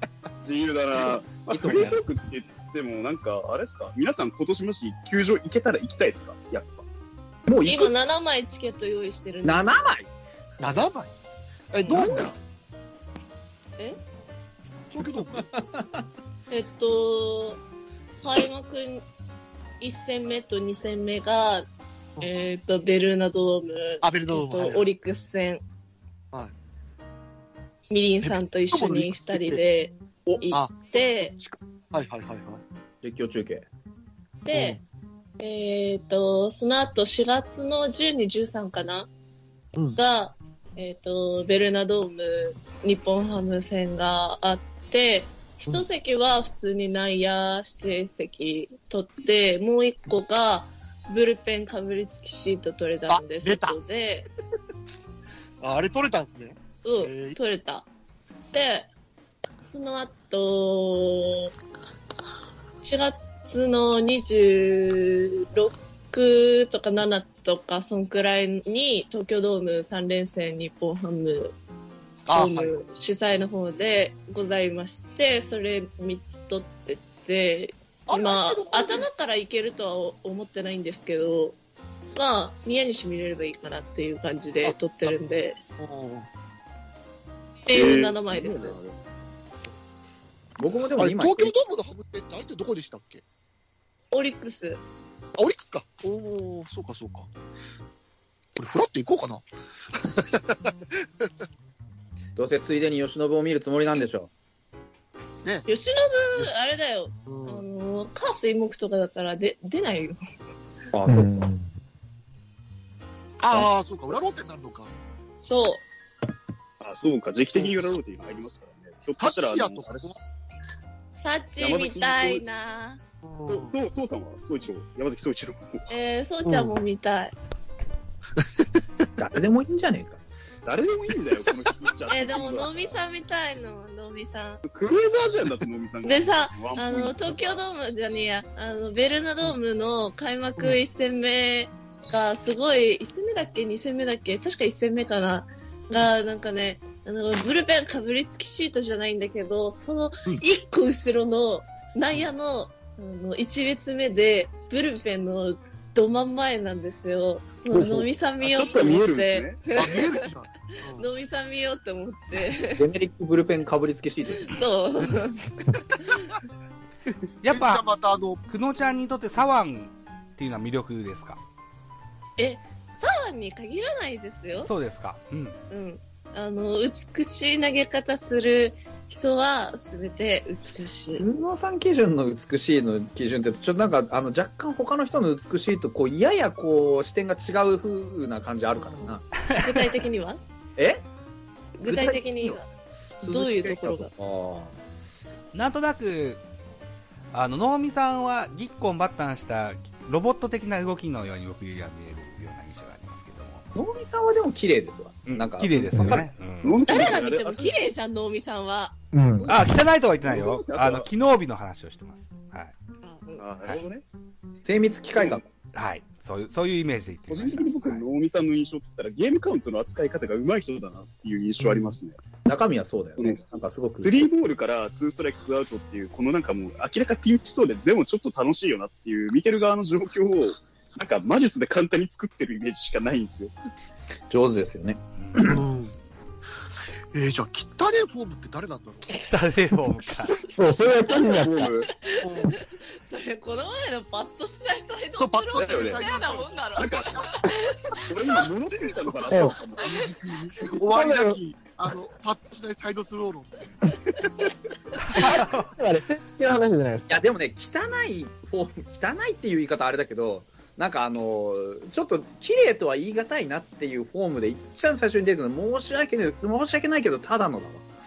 自由だな。まあ、いつフもリねートークって言ってもなんかあれですか。皆さん今年もし球場行けたら行きたいですか。やっぱ。もう行今く。 7枚チケット用意してるんです7枚7枚。え、どうなんだえ東京ドームえっと、開幕1戦目と2戦目が、えっと、ベルーナドーム、アベルドームえはっいと、オリックス戦、はみりんさんと一緒にしたりでお行あって、はいはいはいはい。実況中継。で、えっと、その後4月の12、13かなうん。が、えっと、ベルーナドーム、日本ハム戦があって、一席は普通に内野指定席取って、もう一個が、ブルペンかぶりつきシート取れたんで、あ出た外で、ああれ取れたんですね。うん、取れた。で、その後、4月の26とか7とか、そんくらいに、東京ドーム3連戦日本ハムあドはい。ーム主催の方でございまして、それ3つ取ってて、あれまあ相手の、方で頭からいけるとは思ってないんですけど、まあ、宮西見れればいいかなっていう感じで取ってるんで、うんっていう7枚です。僕もであもれ今、東京ドームのハムって相手どこでしたっけオリックス。あ、オリックスか。おお、そうかそうか。これフラッと行こうかな。どうせついでに吉信を見るつもりなんでしょ吉信、あれだよ。あうんの、火水木とかだからで出ないよ。う。あうんああ、そうか、裏ローテになるのか。そう。あ、そうか。時期的に裏ローテに入りますからね。ひょっとタしたらッあチのアとかね。サッチみたいな。うんそうそうそうさんは総一郎山崎総一郎。えー、そうちゃんも見たい。誰でもいいんじゃねえか。誰でもいいんだよ。この人じゃえー、でも、のみさん見たいの、のみさん。クルーザーじゃんだってのみさんが。でさワンポイあントの、東京ドームじゃねえや、あの、ベルーナドームの開幕1戦目がすごい、1戦目だっけ ?2 戦目だっけ確か1戦目かなが、なんかね、あの、ブルペンかぶりつきシートじゃないんだけど、その1個後ろの内野の、あの、1列目で、ブルペンのど真ん前なんですよ。ほうほうのみさん見ちよょうっとと見思えっるんですてね。。あ、見えるじゃん。うんのみさん見ようと思って。ジェネリックブルペンかぶりつきシート。 そう。やっじゃあぱ、またあの、久野ちゃんにとってサワンっていうのは魅力ですかサワンに限らないですよ。そうですか。うん。うん。あの、美しい投げ方する人は全て美し い。運動さん基準の美しいの基準って、ちょっとなんか、あの、若干他の人の美しいと、こう、ややこう、視点が違う風な感じあるからな。具体的 にはえ具体的にはどういうところがろなんとなく、あの、能見さんはぎっこんばったんしたロボット的な動きのように僕には見えるような印象がありますけども。が能見さんはでも綺麗ですわ。うんなんか、綺麗ですよわかるね。うん誰が見ても綺麗じゃん、能見さんは。うん。あ、汚いとは言ってないよ。あの、昨日日の話をしてます。はい。あなるほどね。精密機械学。はい。そういう、そういうイメージで言って個みま人し的に僕、た。はい能見さんの印象っつったら、ゲームカウントの扱い方が上手い人だなっていう印象ありますね。中身はそうだようんね。なんかすごく。スリーボールからツーストライク、ツーアウトっていう、このなんかもう明らかピンチそうで、でもちょっと楽しいよなっていう、見てる側の状況を、なんか魔術で簡単に作ってるイメージしかないんですよ。上手ですよね。うんうん。えー、じゃあ、汚ねえフォームって誰なんだろ誰もか。そう、それは気になった。う。うんそれ、この前のパッとしない人そうパッのとスしないロー人みたいなもんだろ。俺今、物出てきたのかなそうと思った終わりなき、あの、パッとしないサイドスロー論。あれ、正式な話じゃないですいや、でもね、汚いフォーム、汚いっていう言い方あれだけど、なんかあの、ちょっと綺麗とは言い難いなっていうフォームで、一番最初に出てくるの、申し訳ない、申し訳ないけど、ただのだわ。